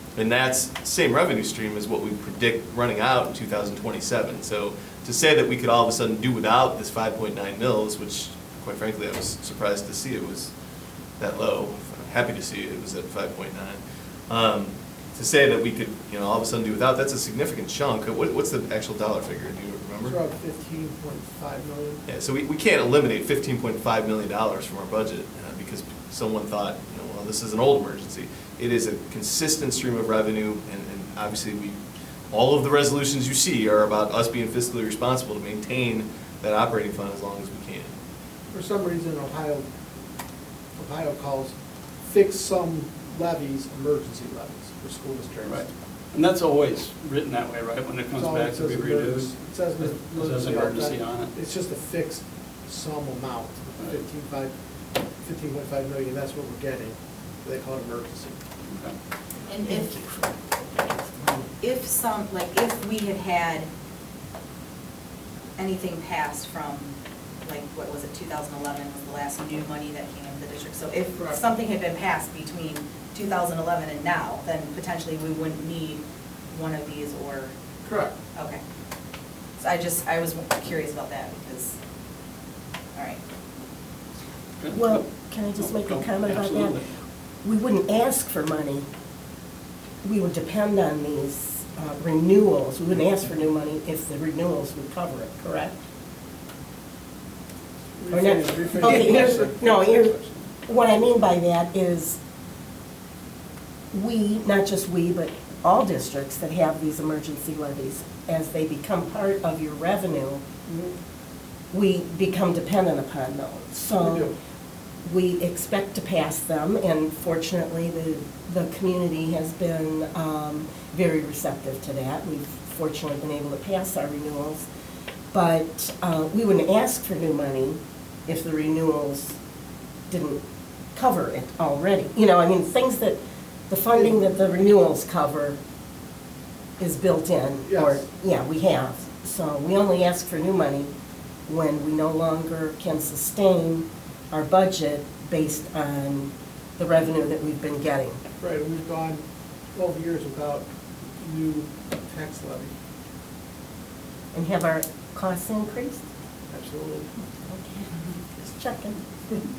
and that's, same revenue stream as what we predict running out in 2027. So to say that we could all of a sudden do without this 5.9 mils, which quite frankly, I was surprised to see it was that low. Happy to see it was at 5.9. Um, To say that we could, you know, all of a sudden do without, that's a significant chunk. What- What's the actual dollar figure? Do you remember? It's around fifteen point five million. Yeah, so we, we can't eliminate fifteen point five million dollars from our budget, uh, because someone thought, you know, well, this is an old emergency. It is a consistent stream of revenue, and, and obviously, we, all of the resolutions you see are about us being fiscally responsible to maintain that operating fund as long as we can. For some reason, Ohio, Ohio calls fix some levies, emergency levies for school districts. Right. And that's always written that way, right, when it comes It's all- back it to be says redo? emergency- It says It says emergency on it. It's just a fixed sum amount, Right. fifteen five, fifteen point five million, that's what we're getting. They call it emergency. Okay. And if, if some, like, if we had had anything passed from, like, what was it, 2011 was the last new money that came into the district. So if Correct. something had been passed between 2011 and now, then potentially we wouldn't need one of these or, Correct. okay. So I just, I was curious about that because, all right. Good. Well, can I just make Oh, a comment about that? absolutely. We wouldn't ask for money. We would depend on these uh, renewals. We wouldn't ask for new money if the renewals would cover it, correct? Or not? Rephrase- rephrase the Okay, here's- question. No, here's, what I mean by that is we, not just we, but all districts that have these emergency levies, as they become part of your revenue, Mhm. we become dependent upon those. We So do. we expect to pass them, and fortunately, the, the community has been um, very receptive to that. We've fortunately been able to pass our renewals, but uh, we wouldn't ask for new money if the renewals didn't cover it already. You know, I mean, things that, the funding that the renewals cover is built in, or, Yes. yeah, we have. So we only ask for new money when we no longer can sustain our budget based on the revenue that we've been getting. Right, and we've gone twelve years without new tax levy. And have our costs increased? Absolutely. Just checking.